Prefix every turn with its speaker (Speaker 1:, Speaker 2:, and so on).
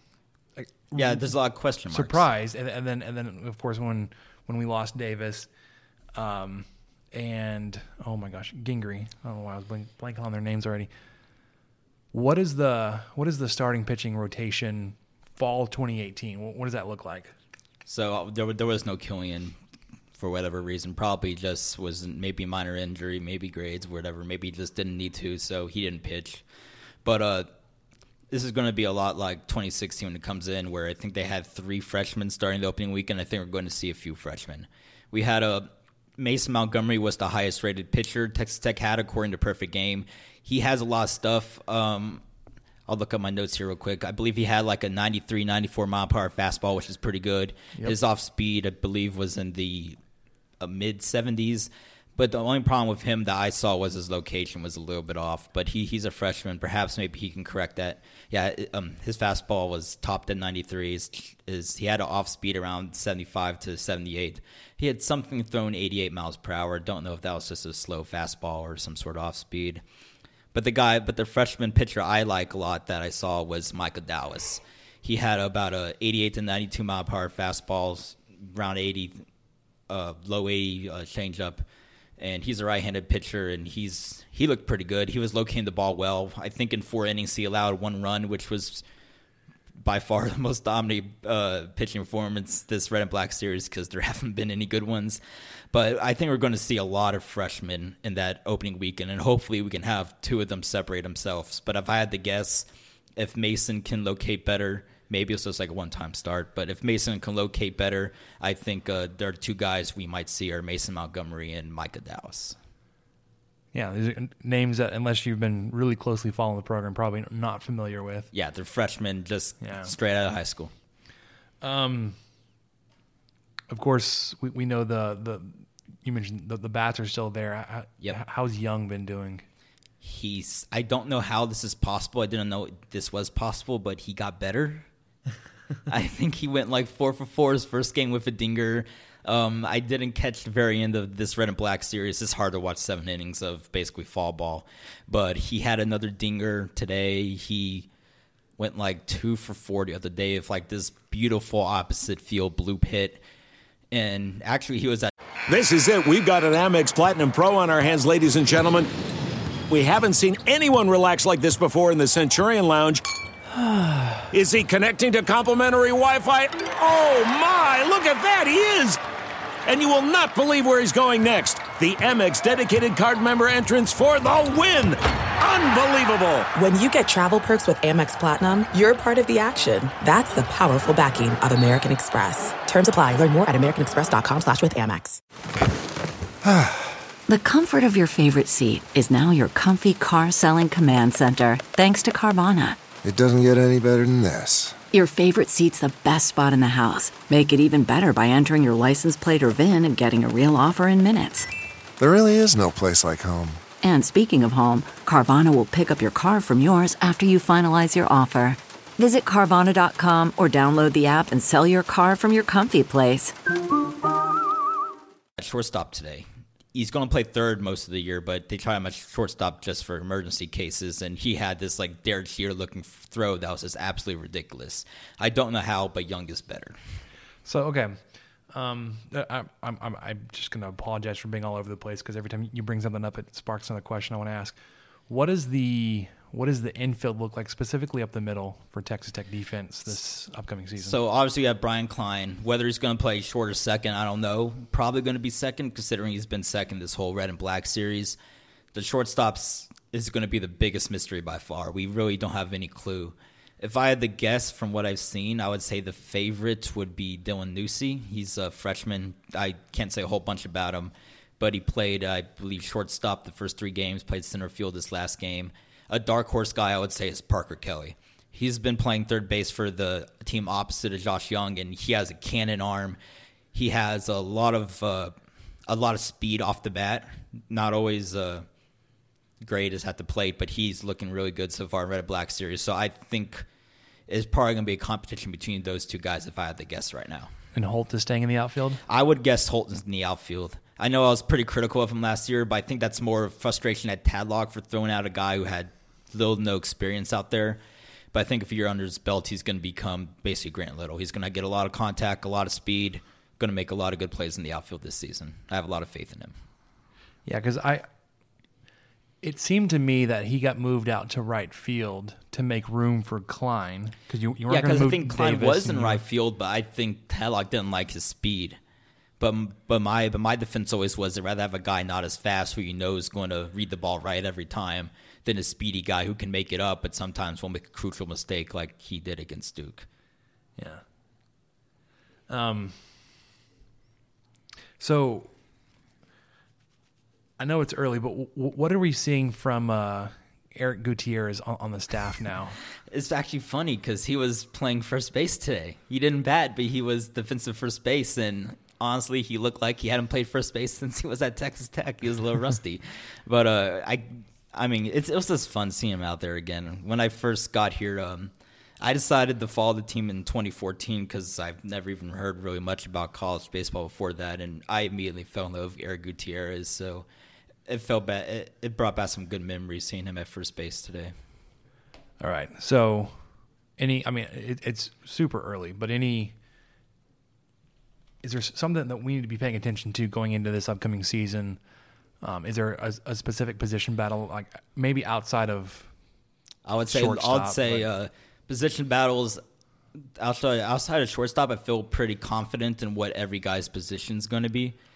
Speaker 1: Like, yeah, there's a lot of question marks.
Speaker 2: Surprised, and, and then and then of course when when we lost Davis, um, and oh my gosh, Gingery. I don't know why I was blank, blanking on their names already. What is the what is the starting pitching rotation fall 2018? What, what does that look like?
Speaker 1: So uh, there, there was no Kilian for whatever reason. Probably just was maybe minor injury, maybe grades, whatever. Maybe just didn't need to, so he didn't pitch. But uh, this is going to be a lot like 2016 when it comes in, where I think they had three freshmen starting the opening weekend. I think we're going to see a few freshmen. We had a Mason Montgomery was the highest rated pitcher Texas Tech had according to Perfect Game. He has a lot of stuff. Um, I'll look up my notes here real quick. I believe he had like a 93, 94 mile per hour fastball, which is pretty good. Yep. His off speed, I believe, was in the uh, mid 70s. But the only problem with him that I saw was his location was a little bit off. But he he's a freshman. Perhaps maybe he can correct that. Yeah, um, his fastball was topped at 93. Is is he had an off speed around 75 to 78. He had something thrown 88 miles per hour. Don't know if that was just a slow fastball or some sort of off speed. But the guy, but the freshman pitcher I like a lot that I saw was Micah Dallas. He had about a 88 to 92 mile per hour fastballs, around 80, uh, low 80 uh, changeup, and he's a right-handed pitcher, and he's he looked pretty good. He was locating the ball well. I think in four innings he allowed one run, which was by far the most dominant uh, pitching performance this red and black series because there haven't been any good ones. But I think we're going to see a lot of freshmen in that opening weekend, and hopefully we can have two of them separate themselves. But if I had to guess, if Mason can locate better, maybe it's just like a one-time start. But if Mason can locate better, I think uh, there are two guys we might see are Mason Montgomery and Micah Dallas.
Speaker 2: Yeah, these are names that, unless you've been really closely following the program, probably not familiar with.
Speaker 1: Yeah, they're freshmen, just yeah. straight out of high school. Um,
Speaker 2: of course, we, we know the the you mentioned the, the bats are still there. How, yep. How's Young been doing?
Speaker 1: He's. I don't know how this is possible. I didn't know this was possible, but he got better. I think he went like four for four his first game with a dinger. Um, I didn't catch the very end of this red and black series. It's hard to watch seven innings of basically fall ball, but he had another dinger today. He went like two for four the other day of like this beautiful opposite field blue pit and actually he was at.
Speaker 3: This is it. We've got an Amex Platinum Pro on our hands, ladies and gentlemen. We haven't seen anyone relax like this before in the Centurion Lounge. is he connecting to complimentary Wi-Fi? Oh my! Look at that, he is. And you will not believe where he's going next. The Amex dedicated card member entrance for the win. Unbelievable.
Speaker 4: When you get travel perks with Amex Platinum, you're part of the action. That's the powerful backing of American Express. Terms apply. Learn more at americanexpress.com slash with Amex.
Speaker 5: the comfort of your favorite seat is now your comfy car selling command center, thanks to Carvana.
Speaker 6: It doesn't get any better than this.
Speaker 5: Your favorite seat's the best spot in the house. Make it even better by entering your license plate or VIN and getting a real offer in minutes.
Speaker 6: There really is no place like home.
Speaker 5: And speaking of home, Carvana will pick up your car from yours after you finalize your offer. Visit Carvana.com or download the app and sell your car from your comfy place.
Speaker 1: Shortstop today. He's going to play third most of the year, but they try him at shortstop just for emergency cases. And he had this like Derek Jeter looking throw that was just absolutely ridiculous. I don't know how, but Young is better.
Speaker 2: So okay, Um, I, I'm, I'm, I'm just going to apologize for being all over the place because every time you bring something up, it sparks another question I want to ask. What is the what does the infield look like specifically up the middle for Texas Tech defense this upcoming season?
Speaker 1: So obviously you have Brian Klein. Whether he's going to play short or second, I don't know. Probably going to be second, considering he's been second this whole red and black series. The shortstops is going to be the biggest mystery by far. We really don't have any clue. If I had to guess from what I've seen, I would say the favorite would be Dylan Neuse. He's a freshman. I can't say a whole bunch about him, but he played, I believe, shortstop the first three games, played center field this last game. A dark horse guy, I would say, is Parker Kelly. He's been playing third base for the team opposite of Josh Young, and he has a cannon arm. He has a lot of uh, a lot of speed off the bat. Not always uh, great as at the plate, but he's looking really good so far in Red and Black series. So I think it's probably going to be a competition between those two guys if I had to guess right now.
Speaker 2: and Holt is staying in the outfield.
Speaker 1: I would guess Holt is in the outfield. I know I was pretty critical of him last year, but I think that's more frustration at Tadlock for throwing out a guy who had little no experience out there. But I think if you're under his belt, he's going to become basically Grant Little. He's going to get a lot of contact, a lot of speed, going to make a lot of good plays in the outfield this season. I have a lot of faith in him.
Speaker 2: Yeah, because I. It seemed to me that he got moved out to right field to make room for Klein because you, you weren't
Speaker 1: Yeah, because
Speaker 2: to
Speaker 1: I think Klein
Speaker 2: Davis
Speaker 1: was in right field, but I think Tadlock didn't like his speed. But but my but my defense always was I'd rather have a guy not as fast who you know is going to read the ball right every time than a speedy guy who can make it up, but sometimes will make a crucial mistake like he did against Duke.
Speaker 2: Yeah. Um. So, I know it's early, but w- what are we seeing from uh, Eric Gutierrez on, on the staff now?
Speaker 1: It's actually funny because he was playing first base today. He didn't bat, but he was defensive first base, and honestly, he looked like he hadn't played first base since he was at Texas Tech. He was a little rusty, but uh, I, I mean, it's, it was just fun seeing him out there again. When I first got here, um, I decided to follow the team in 2014 because I've never even heard really much about college baseball before that, and I immediately fell in love with Eric Gutierrez. So it felt bad. It, it brought back some good memories seeing him at first base today.
Speaker 2: All right. So, any, I mean, it, it's super early, but any, is there something that we need to be paying attention to going into this upcoming season? Um, is there a, a specific position battle, like maybe outside of
Speaker 1: I would say I'd say
Speaker 2: but-
Speaker 1: uh, position battles outside outside of shortstop. I feel pretty confident in what every guy's position is going to be,